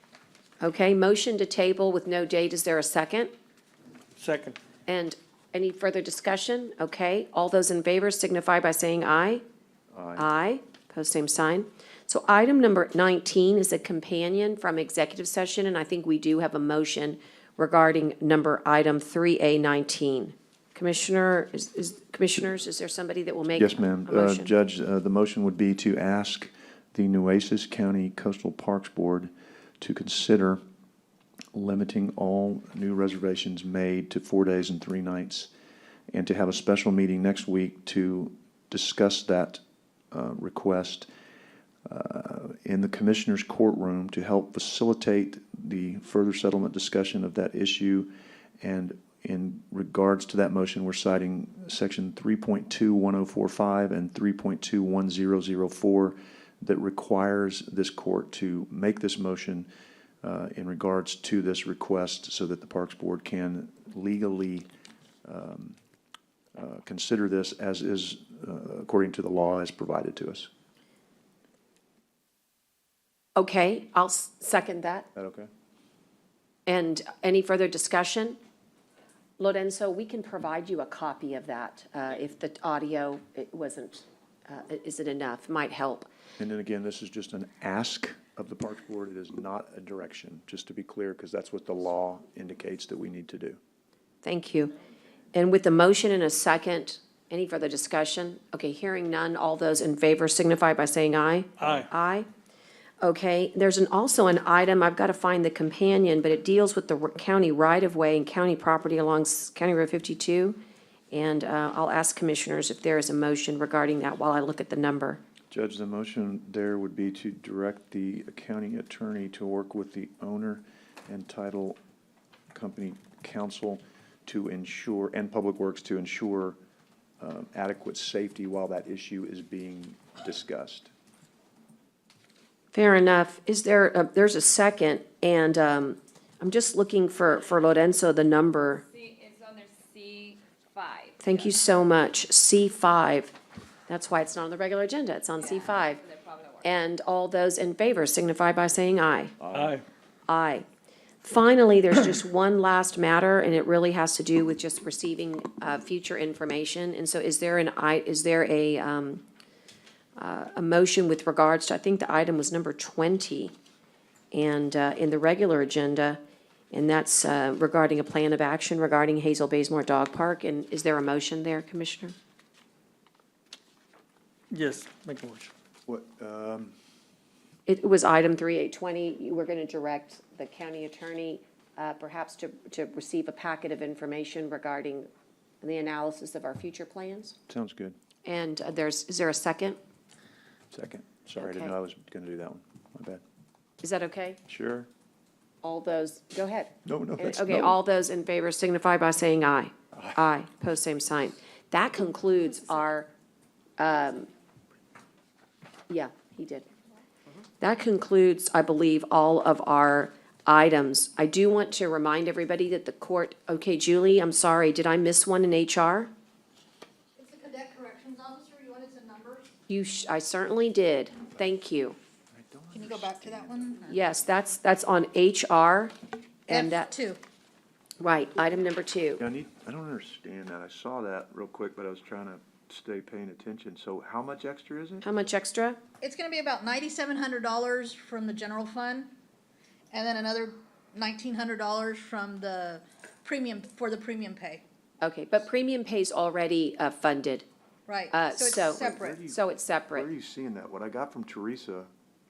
Okay, motion to table with no date, is there a second? Second. And any further discussion? Okay, all those in favor signify by saying aye. Aye, pose same sign. So item number 19 is a companion from executive session, and I think we do have a motion regarding number item 3A19. Commissioner, is, is- commissioners, is there somebody that will make? Yes, ma'am. a Uh, motion? Judge, uh, the motion would be to ask the Nueces County Coastal Parks Board to consider limiting all new reservations made to four days and three nights, and to have a special meeting next week to discuss that uh, request uh, in the Commissioner's courtroom to help facilitate the further settlement discussion of that issue. And in regards to that motion, we're citing Section 3.21045 and 3.21004 that requires this court to make this motion uh, in regards to this request so that the Parks Board can legally um, uh, consider this as is, uh, according to the law, as provided to us. Is Okay, I'll s- second that. that okay? And any further discussion? Lorenzo, we can provide you a copy of that uh, if the audio it wasn't, uh, isn't enough, might help. And then again, this is just an ask of the Parks Board. It is not a direction, just to be clear, because that's what the law indicates that we need to do. Thank you. And with the motion and a second, any further discussion? Okay, hearing none, all those in favor signify by saying aye. Aye. Aye. Okay, there's an, also an item, I've got to find the companion, but it deals with the county right-of-way and county property along S- County Road 52. And uh, I'll ask commissioners if there is a motion regarding that while I look at the number. Judge, the motion there would be to direct the county attorney to work with the owner and title company counsel to ensure, and Public Works to ensure um, adequate safety while that issue is being discussed. Fair enough. Is there, a- there's a second, and um, I'm just looking for, for Lorenzo, the number. C, it's on their C five. Thank you so much. C5. That's why it's not on the regular agenda. It's on C5. They're probably not working. And all those in favor signify by saying aye. Aye. Aye. Finally, there's just one last matter, and it really has to do with just receiving uh, future information. And so is there an, i- is there a, um, uh, a motion with regards to, I think the item was number 20, and uh, in the regular agenda, and that's uh, regarding a plan of action regarding Hazel Baysmore Dog Park. And is there a motion there, Commissioner? Yes, make a motion. What, um, It was item 3820. You were going to direct the county attorney uh, perhaps to, to receive a packet of information regarding the analysis of our future plans. sounds good. And uh, there's, is there a second? Second. Sorry, I didn't Okay. know I was going to do that one. My bad. Is that okay? Sure. All those, go ahead. No, no, And- that's, Okay, no. all those in favor signify by saying aye. Aye, pose same sign. That concludes our, um, yeah, he did. That concludes, I believe, all of our items. I do want to remind everybody that the court, okay, Julie, I'm sorry, did I miss one in HR? It's the cadet corrections officer, you wanted some numbers? You, sh- I certainly did. Thank you. Can you go back to that one? Yes, that's, that's on HR and F that, two. right, item number two. I need, I don't understand that. I saw that real quick, but I was trying to stay paying attention. So how much extra is it? How much extra? It's gonna be about ninety-seven hundred dollars from the general fund, and then another nineteen hundred dollars from the premium, for the premium pay, Okay, but premium pay's already uh, funded, right? Uh, so- it's separate. so it's Where are separate. you seeing that? What I got from Teresa,